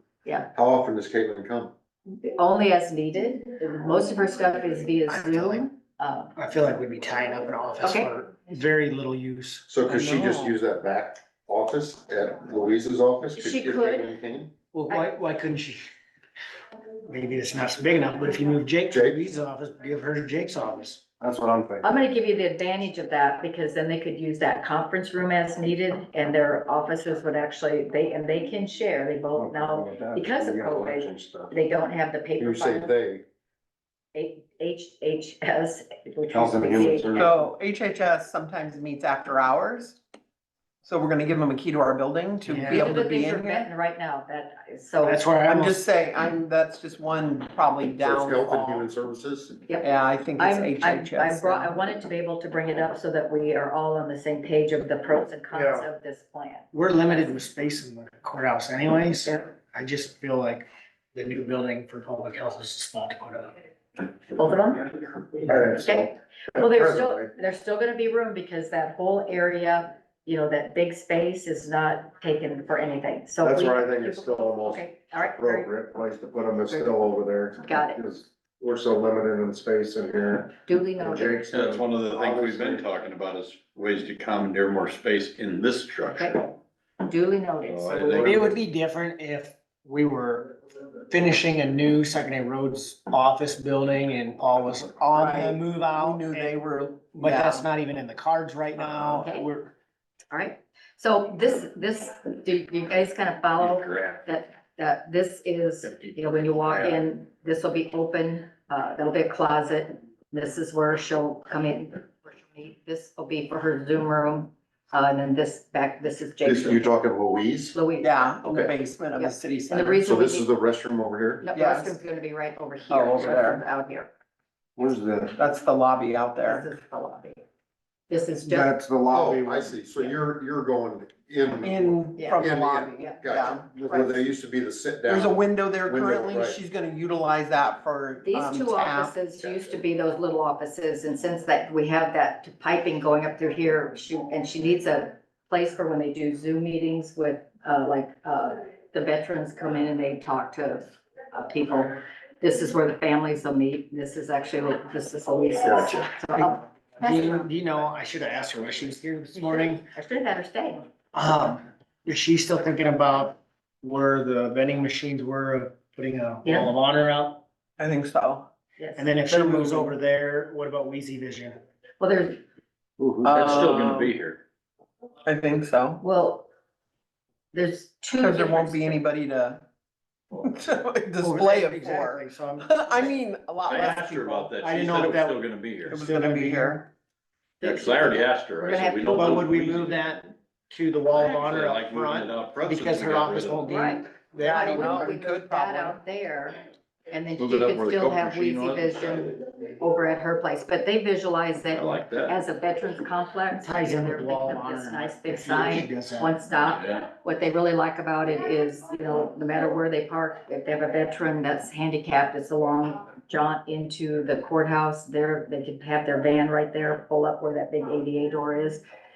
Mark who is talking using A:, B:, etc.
A: How often does Caitlin come?
B: Only as needed. Most of her stuff is via Zoom. Uh,
C: I feel like we'd be tying up an office
B: Okay.
C: for very little use.
A: So could she just
B: No.
A: use that back office at Louise's office?
B: She
A: if
B: could.
A: Caitlin came?
C: Well, why, why couldn't she? Maybe it's not so big enough, but if you move Jake to
A: Jake?
C: Reed's office, give her to Jake's office.
A: That's what I'm thinking.
B: I'm gonna give you the advantage of that because then they could use that conference room as needed and their offices would actually, they, and they can share. They both now, because of probation, they don't have the paper
A: You say
B: file,
A: they.
B: HHS, which is
A: Council of Human
B: the
A: Services.
D: So HHS sometimes meets after hours. So we're gonna give them a key to our building to be
C: Yeah.
D: able to
B: But
D: be
B: these are
D: in
B: met
D: here.
B: right now, that, is- so.
C: That's where I
D: I'm
C: almost,
D: just saying, I'm, that's just one probably
A: So it's Health and
D: downfall.
A: Human Services?
D: Yeah, I think
B: I'm,
D: it's
B: I'm, I brought, I
D: HHS.
B: wanted to be able to bring it up so that we are all on the same page of the pros and cons of this plan.
C: we're limited with space in the courthouse anyway, so I just feel like the new building for public health is just not to put up.
B: Both of them? Okay. Well, there's still, there's still gonna be room because that whole area, you know, that big space is not taken for anything, so.
E: That's
B: we-
E: where I think it's still almost
B: Okay, all right, very-
E: appropriate place to put them is still over there.
B: Got it.
E: Because we're so limited in space in here.
B: duly
E: And
B: noted.
E: Jake's
F: That's
E: done-
F: one of the things we've been talking about is ways to commandeer more space in this structure.
B: Duly noted.
F: Oh, I
B: So
F: didn't-
C: It would be different if we were finishing a new secondary roads office building and Paul was on the
D: Right.
C: move
D: I
C: out.
D: knew they were.
C: But
D: yeah.
C: that's not even in the cards right now.
B: Uh, Okay.
C: We're,
B: All right, so this, this, do you guys kind of follow that, that this is, you know, when you walk in, this will be open, uh, there'll be a closet. This is where she'll come in, where she'll meet. this will be for her Zoom room, uh, and then this back, this is
A: This, you're
B: Jake's,
A: talking Louise?
B: Louise.
D: Yeah, in the
A: Okay.
D: basement of the
B: Yep.
D: city
B: And the
D: center.
B: reason
A: So
B: we
A: this
B: need,
A: is the restroom over here?
B: no, the
D: Yes.
B: restroom's gonna be right over here.
D: Oh, over there.
B: restrooms Out here.
E: Where's the,
D: That's the lobby out there.
B: This is the lobby. This is just,
E: that's the lobby.
A: Oh, I see. So you're, you're going in,
D: In,
B: Yeah.
D: from the
A: Yeah, yeah.
D: lobby, yeah.
A: gotcha. Where there used to be the sit down.
D: There's a window there
A: Window,
D: currently.
A: right.
D: She's gonna utilize that for,
B: these
D: um,
B: two
D: tap.
B: offices used to be those little offices, and since that, we have that piping going up through here, she, and she needs a place for when they do Zoom meetings with, uh, like, uh, the veterans come in and they talk to, uh, people. This is where the families will meet. This is actually, this is Elise's. So
A: Gotcha.
B: I'll-
C: do you, do you know, I should have asked her when she was here this morning.
B: I should have had her stay.
C: Um, is she still thinking about where the vending machines were, of putting a wall of honor out?
D: I think so.
B: Yes.
C: And then if she
D: They're
C: moves
D: moving.
C: over there, what about Wheezy Vision?
B: Well, there's,
F: That's still gonna be here.
D: I think so.
B: well, there's two.
D: Cause there won't be
B: different-
D: anybody to to display it for.
C: Exactly, so I'm.
D: I mean, a lot
F: I
D: less
F: asked her
D: people.
F: about that.
C: I
F: She
C: didn't know if
F: said it was
C: that-
F: still gonna be
D: It
F: here.
D: was gonna be here.
F: Yeah, cause I already asked
B: We're
F: her.
B: gonna
F: I
B: have
F: said, we
B: to-
F: don't.
C: But
F: want
C: would we
F: Louise
C: move
F: to-
C: that to the wall of
F: Actually,
C: honor
F: I
C: up
F: like moving it
C: front?
F: out front since
C: Because
F: we
C: her
F: got rid
C: office
F: of
C: won't be,
B: Right.
C: they
D: I
B: Why
C: already
D: don't
C: know.
B: wouldn't
D: know.
B: we
D: We could
B: move that
D: probably.
B: out there? And then she
F: Move it up
B: could
F: where the
B: still
F: Coke
B: have
F: machine
B: Wheezy
F: was.
B: Vision over at her place, but they visualize
F: I
B: it
F: like that.
B: as a veterans complex.
C: Ties in with
B: They're
C: the wall of
B: picking up
C: honor.
B: This nice big
C: If she- if she
B: sign,
C: does that.
B: one stop.
F: Yeah.
B: What they really like about it is, you know, no matter where they park, if they have a veteran that's handicapped, it's a long jaunt into the courthouse. There, they can have their van right there, pull up where that big ADA door is.